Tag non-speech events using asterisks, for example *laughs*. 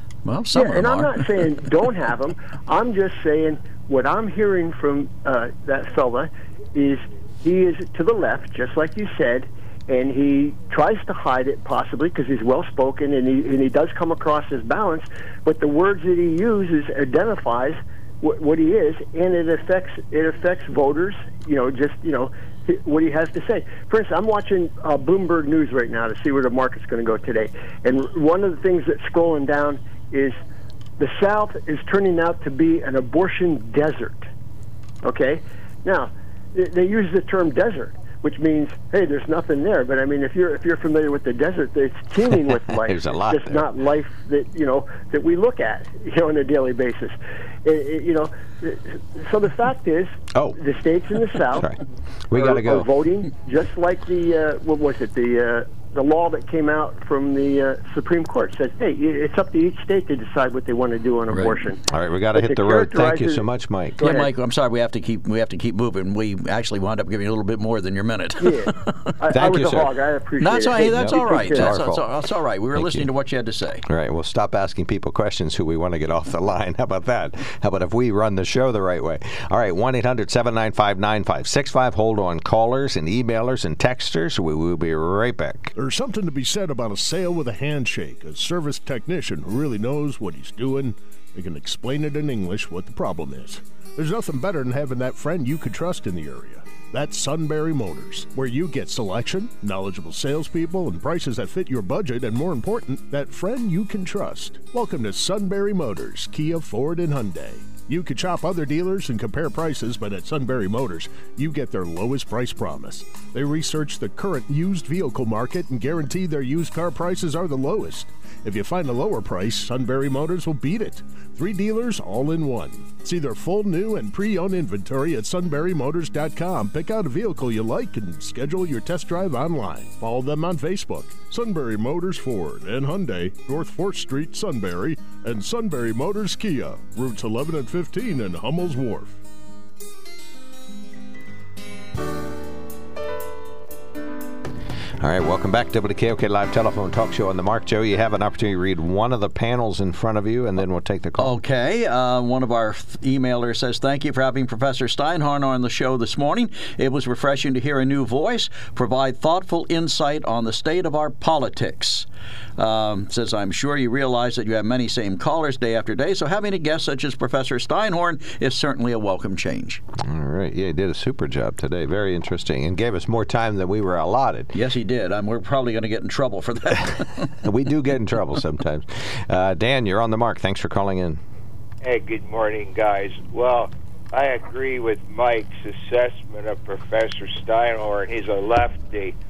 well, some yeah, of and I'm are. not saying *laughs* don't have them. I'm just saying what I'm hearing from uh, that fella is he is to the left, just like you said, and he tries to hide it possibly because he's well spoken and he and he does come across as balanced, but the words that he uses identifies what, what he is, and it affects it affects voters. You know, just you know what he has to say. For instance, I'm watching uh, Bloomberg News right now to see where the market's going to go today, and one of the things that's scrolling down is the South is turning out to be an abortion desert. Okay, now they use the term desert which means hey, there's nothing there. But I mean, if you're if you're familiar with the desert, it's teeming with *laughs* life. there's a lot it's just there. not life that you know that we look at *laughs* you know on a daily basis. It, it, you know, so the fact is, oh. the states in the *laughs* South we are, got to go. voting just like the uh, what was it the uh, the law that came out from the uh, Supreme Court says, hey, it's up to each state to decide what they want to do on Right. abortion. All right, we got to hit the the road. Thank you so much, Mike. Go yeah, ahead. Mike. I'm sorry. We have to keep we have to keep moving. We actually wound up giving you a little bit more than your minute. Yeah, *laughs* I, I Thank was you, a sir. hog. I appreciate that's it. all, Hey, hey, that's you all take right. care. That's, Our that's, fault. that's all right. We were Thank listening you. to what you had to say. All right, we'll stop asking people questions who we want to get off the line. *laughs* How about that? How about if we run the show the right way? All right, 1 800 795 9565. Hold on, callers and emailers and texters. We will be right back. There's something to be said about a sale with a handshake, a service technician who really knows what he's doing. They can explain it in English what the problem is. There's nothing better than having that friend you could trust in the area. That's Sunbury Motors, where you get selection, knowledgeable salespeople, and prices that fit your budget, and more important, that friend you can trust. Welcome to Sunbury Motors, Kia, Ford, and Hyundai. You could shop other dealers and compare prices, but at Sunbury Motors, you get their lowest price promise. They research the current used vehicle market and guarantee their used car prices are the lowest. If you find a lower price, Sunbury Motors will beat it. Three dealers all in one. See their full new and pre owned inventory at sunburymotors.com. Pick out a vehicle you like and schedule your test drive online. Follow them on Facebook. Sunbury Motors Ford and Hyundai, North 4th Street, Sunbury, and Sunbury Motors Kia, routes 11 and 15 in Hummel's Wharf. All right, welcome back to WKOK Live Telephone Talk Show on the Mark Joe. You have an opportunity to read one of the panels in front of you, and then we'll take the call. Okay. Uh, one of our emailers says, Thank you for having Professor Steinhorn on the show this morning. It was refreshing to hear a new voice provide thoughtful insight on the state of our politics. Um, says, I'm sure you realize that you have many same callers day after day, so having a guest such as Professor Steinhorn is certainly a welcome change. All right, yeah, he did a super job today. Very interesting, and gave us more time than we were allotted. Yes, he did. Um, we're probably going to get in trouble for that. *laughs* we do get in trouble sometimes. Uh, Dan, you're on the mark. Thanks for calling in. Hey, good morning, guys. Well, I agree with Mike's assessment of Professor Steinhorn. He's a lefty,